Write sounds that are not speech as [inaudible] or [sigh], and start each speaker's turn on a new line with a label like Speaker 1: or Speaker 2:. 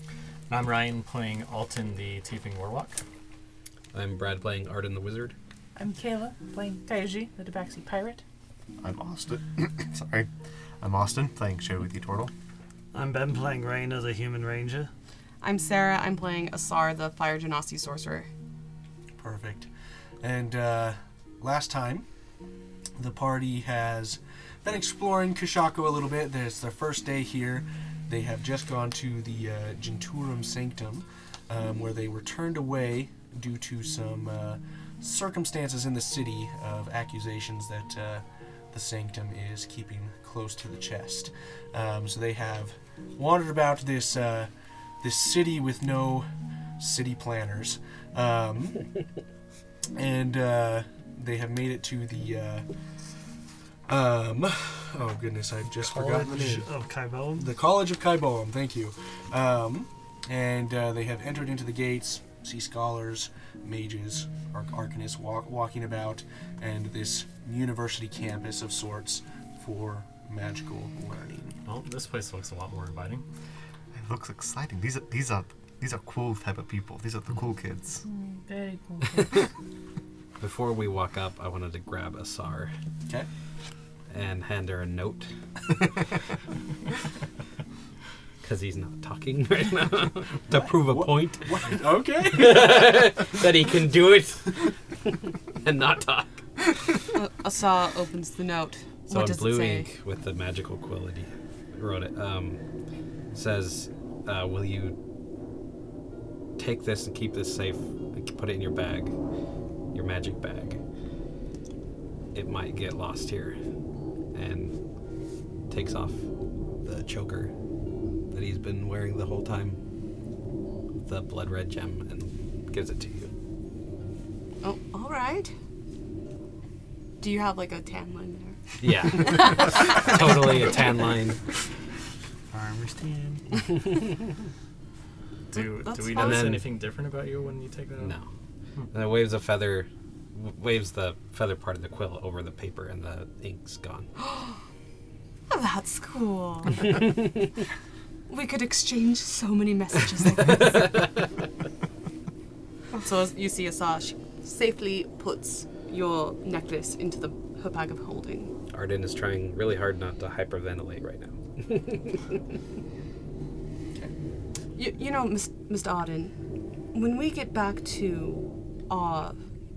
Speaker 1: I'm Ryan playing Alton the Tiefling Warlock.
Speaker 2: I'm Brad playing Arden the Wizard.
Speaker 3: I'm Kayla, playing Kaiji, the Debaxi Pirate.
Speaker 4: I'm Austin. [coughs] Sorry. I'm Austin, playing Show with You Turtle.
Speaker 5: I'm Ben playing Rain as a human ranger.
Speaker 6: I'm Sarah. I'm playing Asar, the Fire Genasi Sorcerer.
Speaker 7: Perfect. And uh, last time, the party has been exploring Kishako a little bit. It's their first day here. They have just gone to the uh, Genturum Sanctum, um, where they were turned away due to some uh, circumstances in the city of accusations that uh, the sanctum is keeping close to the chest. Um, so they have wandered about this uh, this city with no city planners. Um, and uh, they have made it to the. Uh, um, oh goodness, I've just forgotten the
Speaker 5: College
Speaker 7: name.
Speaker 5: of Kybel.
Speaker 7: The College of Kaiboam, thank you. Um, and uh, they have entered into the gates, see scholars, mages, arc- arcanists walk- walking about, and this university campus of sorts for magical learning.
Speaker 1: Well, this place looks a lot more inviting.
Speaker 4: It looks exciting. These are these are these are cool type of people. These are the cool kids.
Speaker 3: Very
Speaker 1: [laughs]
Speaker 3: cool.
Speaker 2: Before we walk up, I wanted to grab Asar
Speaker 7: Okay?
Speaker 2: and hand her a note. Because he's not talking right now. to prove a point
Speaker 5: [laughs]
Speaker 7: What? Okay.
Speaker 2: that he can do it [laughs] and not talk.
Speaker 6: Uh, Asar opens the note.
Speaker 2: So
Speaker 6: what
Speaker 2: in
Speaker 6: does it
Speaker 2: blue
Speaker 6: say?
Speaker 2: ink with the magical quality, wrote it. Um, says, uh, "Will you take this and keep this safe and put it in your bag, your magic bag? It might get lost here." And takes off the choker that he's been wearing the whole time, the blood red gem, and gives it to you.
Speaker 6: Oh, all right. Do you have like a tan line there?
Speaker 2: [laughs] Yeah, totally a tan line.
Speaker 5: Farmer's team.
Speaker 1: Do,
Speaker 6: that's
Speaker 1: do we notice
Speaker 6: fine.
Speaker 2: And then-
Speaker 1: anything different about you when you take that out?
Speaker 2: No. And it waves a feather, w- waves the feather part of the quill over the paper, and the ink's [gasps] gone.
Speaker 6: Oh, that's
Speaker 2: [laughs]
Speaker 6: cool. we could exchange so many messages like this.
Speaker 2: [laughs]
Speaker 6: so as you see Asar she safely puts your necklace into the her bag of holding.
Speaker 2: Arden is trying really hard not to hyperventilate right now.
Speaker 6: You, you know, Mis- Mr. Arden, when we get back to our